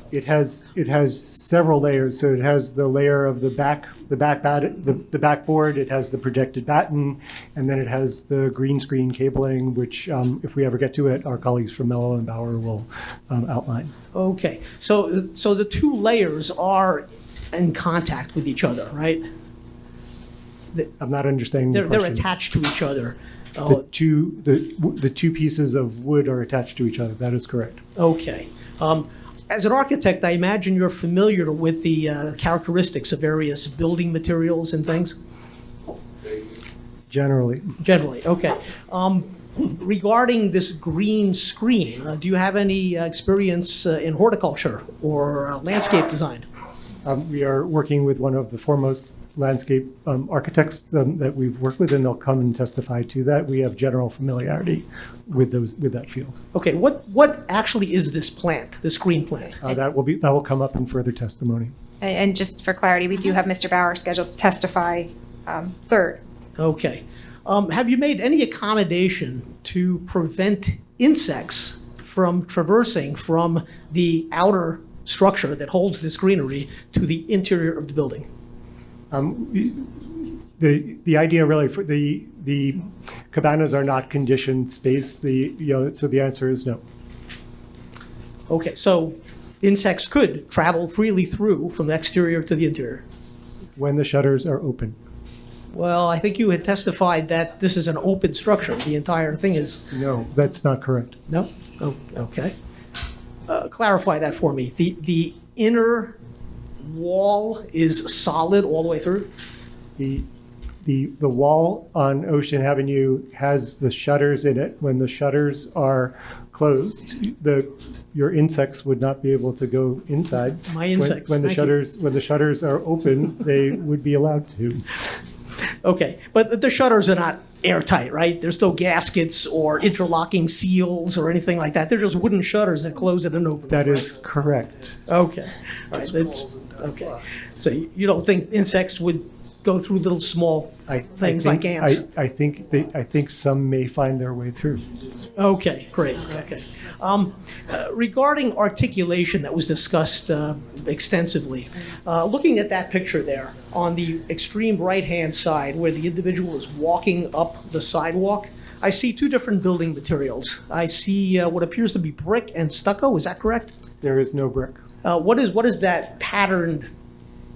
It has, it has several layers, so it has the layer of the back, the back bat, the, the backboard, it has the projected batten, and then it has the green screen cabling, which, um, if we ever get to it, our colleagues from Mello and Bauer will, um, outline. Okay, so, so the two layers are in contact with each other, right? I'm not understanding the They're, they're question. attached to each other. The Oh, two, the, w- the two pieces of wood are attached to each other, that is correct. Okay. Um, As an architect, I imagine you're familiar with the uh, characteristics of various building materials and things? Generally, Generally, okay. Um, Regarding this green screen, uh, do you have any uh, experience uh, in horticulture or uh, landscape design? um, we are working with one of the foremost landscape, um, architects um, that we've worked with, and they'll come and testify to that. We have general familiarity with those, with that field. Okay, what, what actually is this plant, this green plant? Uh, That will be, that will come up in further testimony. And and just for clarity, we do have Mr. Bauer scheduled to testify um, third. Okay. Um, Have you made any accommodation to prevent insects from traversing from the outer structure that holds this greenery to the interior of the building? Um, The, the idea really for the, the cabanas are not conditioned space, the, you know, so the answer is no. Okay, so insects could travel freely through from the exterior to the interior? When the shutters are open. Well, I think you had testified that this is an open structure. The entire thing is, No, that's not correct. no? Oh, okay. Uh, Clarify that for me. The, the inner wall is solid all the way through? The, the, the wall on Ocean Avenue has the shutters in it. When the shutters are closed, the, your insects would not be able to go inside. My When- insects, When the thank you. shutters, when the shutters are open, they would be allowed to. Okay, but the shutters are not airtight, right? There's no gaskets or interlocking seals or anything like that. They're just wooden shutters that close it and open. That is correct. Okay, all right, that's, okay. So you you don't think insects would go through little small I- I things like think- ants? I, I think they, I think some may find their way through. Okay, great, okay. Um, uh, Regarding articulation that was discussed uh, extensively, uh, looking at that picture there, on the extreme right-hand side where the individual is walking up the sidewalk, I see two different building materials. I see uh, what appears to be brick and stucco, is that correct? There is no brick. Uh, What is, what is that patterned?